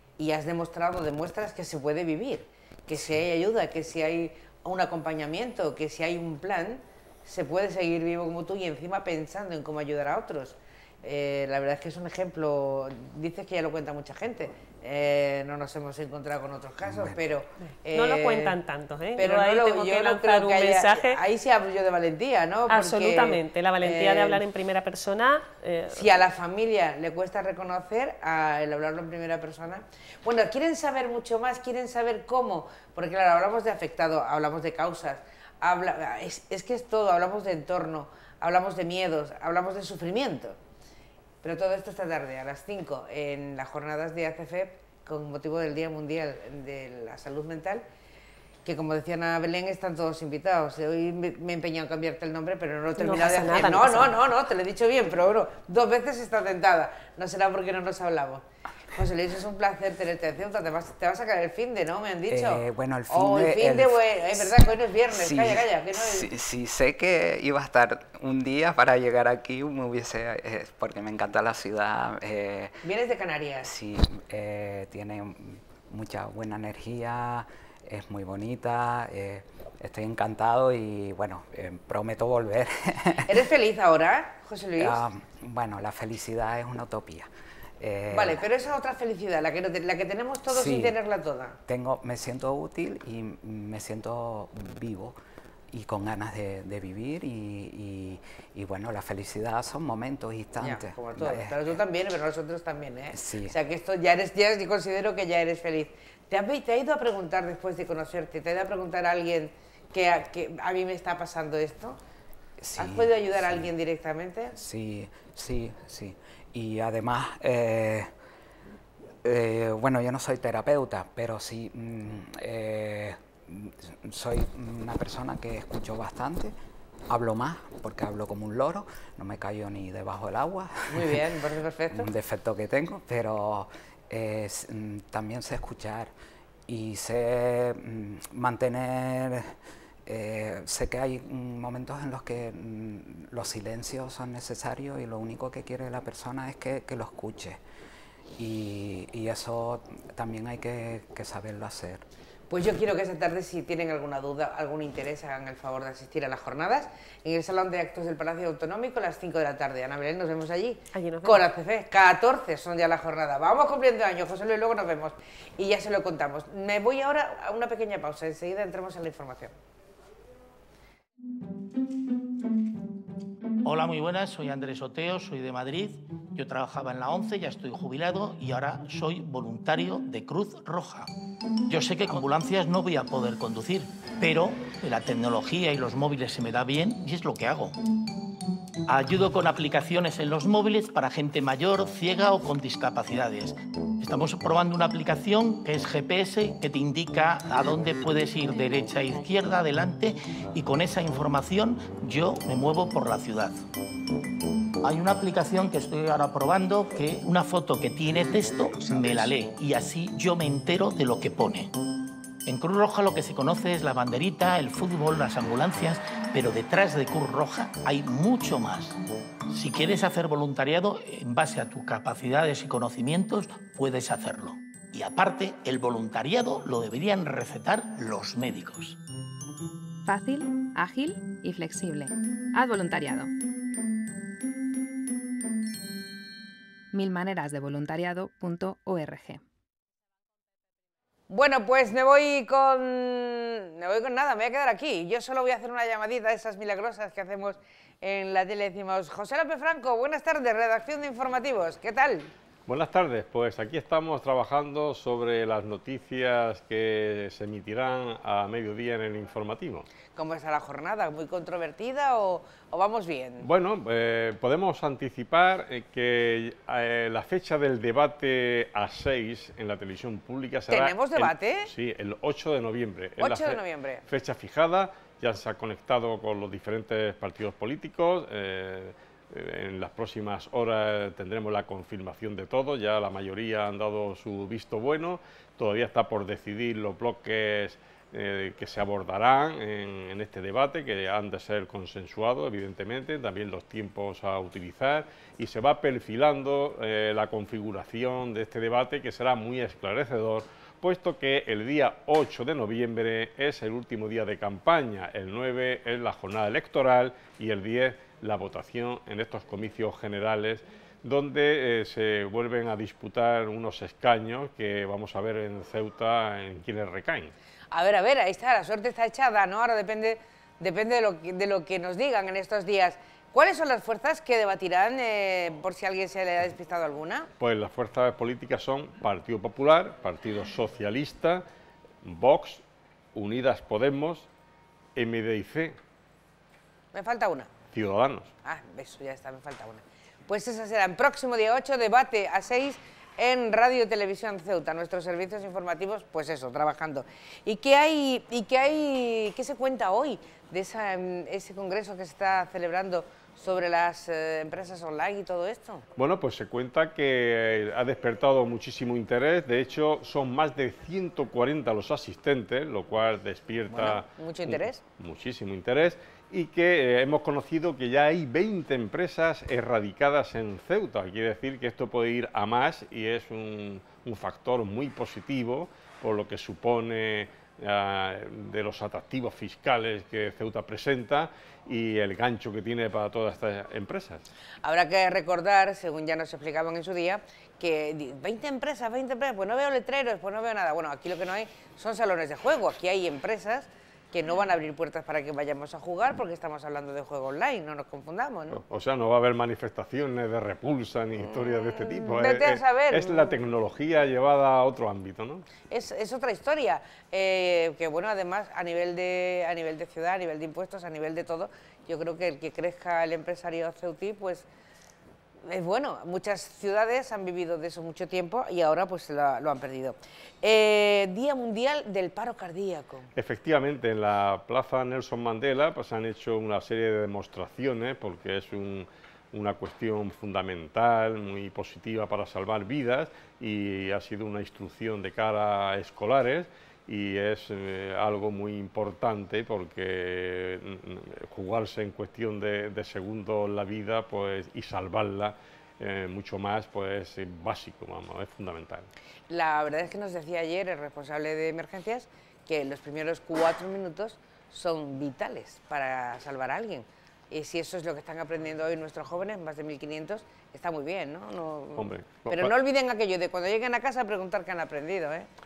y has demostrado, demuestras que se puede vivir, que si hay ayuda, que si hay un acompañamiento, que si hay un plan, se puede seguir vivo como tú y encima pensando en cómo ayudar a otros. Eh, la verdad es que es un ejemplo, dices que ya lo cuenta mucha gente, eh, no nos hemos encontrado con otros casos, pero... no lo eh, cuentan tanto, ¿eh? Pero ahí tengo que lanzar un mensaje... Ahí sí hablo yo de valentía, ¿no? Absolutamente, la valentía de hablar en primera persona... si a la familia le cuesta reconocer el hablarlo en primera persona... Bueno, quieren saber mucho más, quieren saber cómo, porque claro, hablamos de afectado, hablamos de causas, habla, es, es que es todo, hablamos de entorno, hablamos de miedos, hablamos de sufrimiento. Pero todo esto esta tarde, a las 5, en las jornadas de ACF, con motivo del Día Mundial de la Salud Mental, que como decía Ana Belén, están todos invitados. Hoy me, he empeñado en cambiarte el nombre, pero no lo he terminado de hacer. no, no, no, no, te lo he dicho bien, pero bueno, dos veces está tentada. No será porque no nos hablamos. José Luis, es un placer tenerte en Ceuta. Te vas, te vas a caer el fin de, ¿no? Me han dicho. Eh, bueno, el fin oh, de. el fin de, bueno, es verdad que hoy no es viernes. calla, calla. Que no es... sí, sí, sé que iba a estar un día para llegar aquí, me hubiese. Eh, porque me encanta la ciudad. Eh, ¿Vienes de Canarias? Sí, tiene mucha buena energía, es muy bonita. estoy encantado y, bueno, prometo volver. ¿Eres feliz ahora, José Luis? Ah, bueno, la felicidad es una utopía. Eh, vale, pero esa otra felicidad, la que, la que tenemos todos sin tenerla toda. Tengo, me siento útil y me siento vivo y con ganas de, vivir y, bueno, la felicidad son momentos, instantes. como todos, pero tú también, pero nosotros también, ¿eh? Sí. O sea que esto ya eres, ya yo considero que ya eres feliz. ¿Te, ha, ¿Te ha ido a preguntar después de conocerte, te ha ido a preguntar a alguien que a, que a mí me está pasando esto? ¿Has podido ayudar a alguien directamente? Sí, sí, sí y además, eh, eh, bueno, yo no soy terapeuta, pero sí mm, eh, soy una persona que escucho bastante, hablo más porque hablo como un loro, no me callo ni debajo del agua. Muy bien, perfecto. un defecto que tengo, pero mm, también sé escuchar y sé mm, mantener eh, sé que hay momentos en los que mm, los silencios son necesarios y lo único que quiere la persona es que, lo escuche. Y, eso también hay que, saberlo hacer. Pues yo quiero que esta tarde, si tienen alguna duda, algún interés, hagan el favor de asistir a las jornadas en el Salón de Actos del Palacio Autonómico a las 5 de la tarde. Ana Belén, nos vemos allí. Allí nos vemos. Con ACF, 14 son ya las jornadas. Vamos cumpliendo años, José Luis, luego nos vemos. Y ya se lo contamos. Me voy ahora a una pequeña pausa, enseguida entramos en la información. Hola, muy buenas, soy Andrés Oteo, soy de Madrid. Yo trabajaba en la ONCE, ya estoy jubilado y ahora soy voluntario de Cruz Roja. Yo sé que con ambulancias no voy a poder conducir, pero la tecnología y los móviles se me da bien y es lo que hago. Ayudo con aplicaciones en los móviles para gente mayor, ciega o con discapacidades. Estamos probando una aplicación que es GPS que te indica a dónde puedes ir derecha, izquierda, adelante y con esa información yo me muevo por la ciudad. Hay una aplicación que estoy ahora probando que una foto que tiene texto me la lee y así yo me entero de lo que pone. En Cruz Roja lo que se conoce es la banderita, el fútbol, las ambulancias, pero detrás de Cruz Roja hay mucho más. Si quieres hacer voluntariado, en base a tus capacidades y conocimientos, puedes hacerlo. Y aparte, el voluntariado lo deberían recetar los médicos. Fácil, ágil y flexible. Haz voluntariado. milmanerasdevoluntariado.org bueno, pues me voy con... Me voy con nada, me voy a quedar aquí. Yo solo voy a hacer una llamadita de esas milagrosas que hacemos en la tele. Decimos, José López Franco, buenas tardes, redacción de informativos, ¿qué tal? Buenas tardes, pues aquí estamos trabajando sobre las noticias que se emitirán a mediodía en el informativo. ¿Cómo está la jornada? ¿Muy controvertida o, vamos bien? Bueno, eh, podemos anticipar eh, que eh, la fecha del debate a 6 en la televisión pública será... ¿Tenemos debate? sí, el 8 de noviembre. 8 de noviembre. Fecha fijada, ya se ha conectado con los diferentes partidos políticos en las próximas horas tendremos la confirmación de todo, ya la mayoría han dado su visto bueno, todavía está por decidir los bloques eh, que se abordarán en, este debate, que han de ser consensuados, evidentemente, también los tiempos a utilizar, y se va perfilando eh, la configuración de este debate, que será muy esclarecedor, puesto que el día 8 de noviembre es el último día de campaña, el 9 es la jornada electoral y el 10 la votación en estos comicios generales donde eh, se vuelven a disputar unos escaños que vamos a ver en Ceuta en quienes recaen. A ver, a ver, ahí está, la suerte está echada, ¿no? Ahora depende, depende de, lo que, de lo que nos digan en estos días. ¿Cuáles son las fuerzas que debatirán, eh, por si alguien se le ha despistado alguna? Pues las fuerzas políticas son Partido Popular, Partido Socialista, Vox, Unidas Podemos, MDIC. Me falta una. Ciudadanos. Ah, eso ya está, me falta una. Pues esa será el próximo día 8, debate a 6 en Radio Televisión Ceuta, nuestros servicios informativos, pues eso, trabajando. ¿Y qué hay, y qué hay, qué se cuenta hoy de ese congreso que se está celebrando sobre las eh, empresas online y todo esto? Bueno, pues se cuenta que ha despertado muchísimo interés, de hecho son más de 140 los asistentes, lo cual despierta... mucho interés. muchísimo interés y que eh, hemos conocido que ya hay 20 empresas erradicadas en Ceuta. Quiere decir que esto puede ir a más y es un, factor muy positivo por lo que supone eh, de los atractivos fiscales que Ceuta presenta y el gancho que tiene para todas estas empresas. Habrá que recordar, según ya nos explicaban en su día, que 20 empresas, 20 empresas, pues no veo letreros, pues no veo nada. Bueno, aquí lo que no hay son salones de juego, aquí hay empresas que no van a abrir puertas para que vayamos a jugar porque estamos hablando de juego online, no nos confundamos, ¿no? O sea, no va a haber manifestaciones de repulsa ni historias de este tipo. Mm, vete a saber. Es, la tecnología llevada a otro ámbito, ¿no? Es, es otra historia, eh, que bueno, además a nivel, de, a nivel de ciudad, a nivel de impuestos, a nivel de todo, yo creo que el que crezca el empresario ceutí, pues es bueno, muchas ciudades han vivido de eso mucho tiempo y ahora pues lo, han perdido. Eh, Día Mundial del Paro Cardíaco. Efectivamente, en la Plaza Nelson Mandela pues han hecho una serie de demostraciones porque es una cuestión fundamental, muy positiva para salvar vidas y ha sido una instrucción de cara a escolares y es eh, algo muy importante porque mm, jugarse en cuestión de, segundos la vida pues, y salvarla eh, mucho más pues es básico, vamos, es fundamental. La verdad es que nos decía ayer el responsable de emergencias que los primeros cuatro minutos son vitales para salvar a alguien. Y si eso es lo que están aprendiendo hoy nuestros jóvenes, más de 1.500, está muy bien, ¿no? no pero no olviden aquello de cuando lleguen a casa preguntar qué han aprendido, ¿eh?